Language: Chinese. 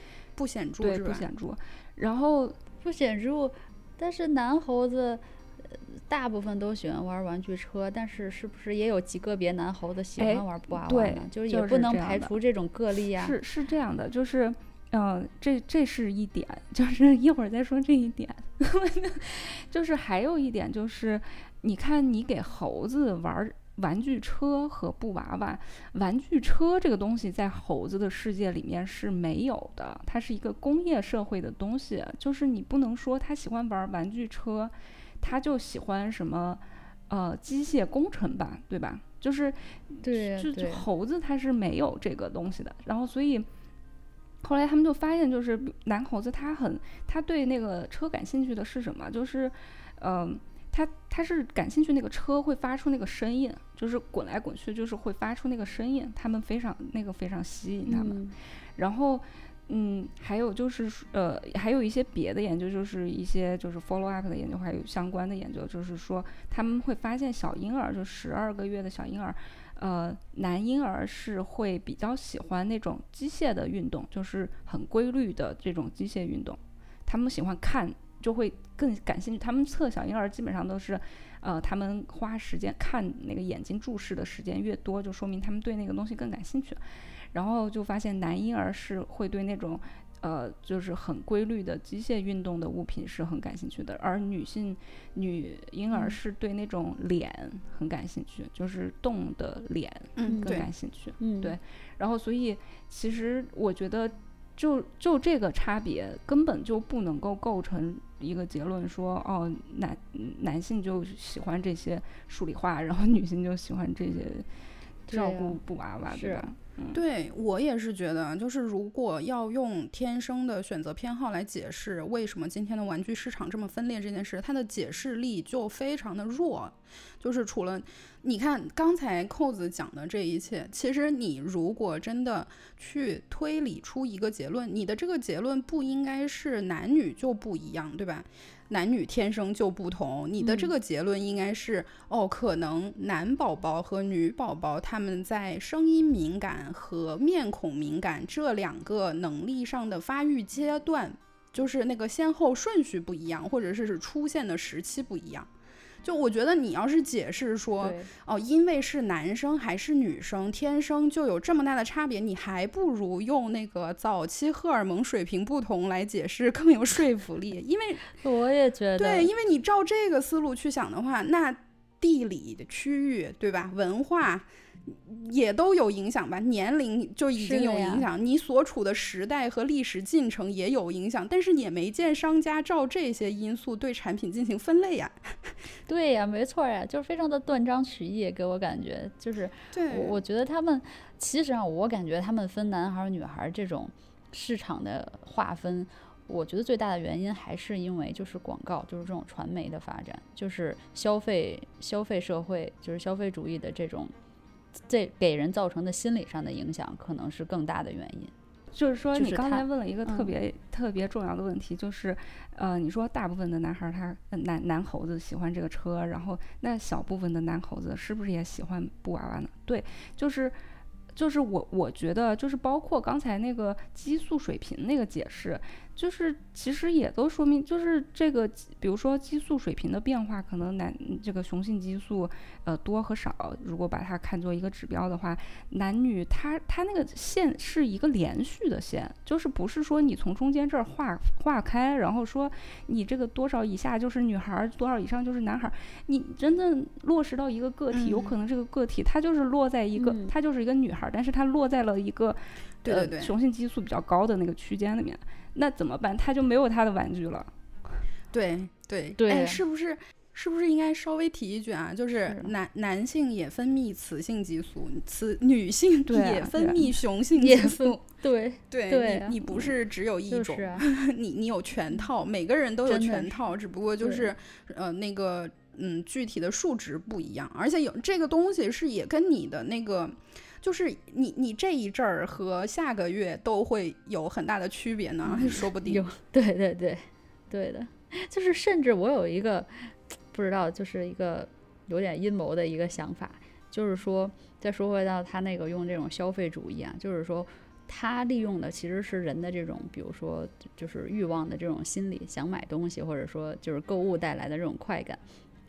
不显著，对不显著。然后不显著，但是男猴子。大部分都喜欢玩玩具车，但是是不是也有极个别男猴子喜欢玩布娃娃呢？就是也不能排除这种个例呀。是是这样的，就是，嗯，这这是一点，就是一会儿再说这一点。就是还有一点就是，你看你给猴子玩玩具车和布娃娃，玩具车这个东西在猴子的世界里面是没有的，它是一个工业社会的东西，就是你不能说他喜欢玩玩具车。他就喜欢什么，呃，机械工程吧，对吧？就是，对，就就猴子它是没有这个东西的。然后，所以后来他们就发现，就是男猴子他很，他对那个车感兴趣的是什么？就是，嗯，他他是感兴趣那个车会发出那个声音，就是滚来滚去，就是会发出那个声音，他们非常那个非常吸引他们。然后。嗯，还有就是，呃，还有一些别的研究，就是一些就是 follow up 的研究，还有相关的研究，就是说他们会发现小婴儿，就十二个月的小婴儿，呃，男婴儿是会比较喜欢那种机械的运动，就是很规律的这种机械运动，他们喜欢看，就会更感兴趣。他们测小婴儿基本上都是，呃，他们花时间看那个眼睛注视的时间越多，就说明他们对那个东西更感兴趣。然后就发现男婴儿是会对那种，呃，就是很规律的机械运动的物品是很感兴趣的，而女性女婴儿是对那种脸很感兴趣，就是动的脸更感兴趣。嗯，对。然后所以其实我觉得，就就这个差别根本就不能够构成一个结论，说哦，男男性就喜欢这些数理化，然后女性就喜欢这些照顾布娃娃，对吧？对我也是觉得，就是如果要用天生的选择偏好来解释为什么今天的玩具市场这么分裂这件事，它的解释力就非常的弱。就是除了你看刚才扣子讲的这一切，其实你如果真的去推理出一个结论，你的这个结论不应该是男女就不一样，对吧？男女天生就不同，你的这个结论应该是哦，可能男宝宝和女宝宝他们在声音敏感和面孔敏感这两个能力上的发育阶段，就是那个先后顺序不一样，或者是是出现的时期不一样。就我觉得你要是解释说哦，因为是男生还是女生，天生就有这么大的差别，你还不如用那个早期荷尔蒙水平不同来解释更有说服力。因为 我也觉得，对，因为你照这个思路去想的话，那地理的区域对吧，文化。也都有影响吧，年龄就已经有影响，你所处的时代和历史进程也有影响，但是也没见商家照这些因素对产品进行分类呀。对呀，没错呀，就是非常的断章取义，给我感觉就是，我我觉得他们其实啊，我感觉他们分男孩女孩这种市场的划分，我觉得最大的原因还是因为就是广告，就是这种传媒的发展，就是消费消费社会，就是消费主义的这种。这给人造成的心理上的影响，可能是更大的原因。就是说，你刚才问了一个特别特别重要的问题，就是，呃，你说大部分的男孩他男男猴子喜欢这个车，然后那小部分的男猴子是不是也喜欢布娃娃呢？对，就是就是我我觉得就是包括刚才那个激素水平那个解释。就是其实也都说明，就是这个，比如说激素水平的变化，可能男这个雄性激素，呃多和少，如果把它看作一个指标的话，男女它它那个线是一个连续的线，就是不是说你从中间这儿划划开，然后说你这个多少以下就是女孩，多少以上就是男孩，你真正落实到一个个体，有可能这个个体它就是落在一个，它就是一个女孩，但是它落在了一个，对对对，雄性激素比较高的那个区间里面。那怎么办？他就没有他的玩具了。对对对，哎，是不是是不是应该稍微提一句啊？就是男男性也分泌雌性激素，雌女性也分泌雄性激素。对对对，你你不是只有一种，你你有全套，每个人都有全套，只不过就是呃那个嗯具体的数值不一样，而且有这个东西是也跟你的那个。就是你，你这一阵儿和下个月都会有很大的区别呢，说不定。有，对对对，对的。就是甚至我有一个不知道，就是一个有点阴谋的一个想法，就是说，再说回到他那个用这种消费主义啊，就是说，他利用的其实是人的这种，比如说，就是欲望的这种心理，想买东西，或者说就是购物带来的这种快感，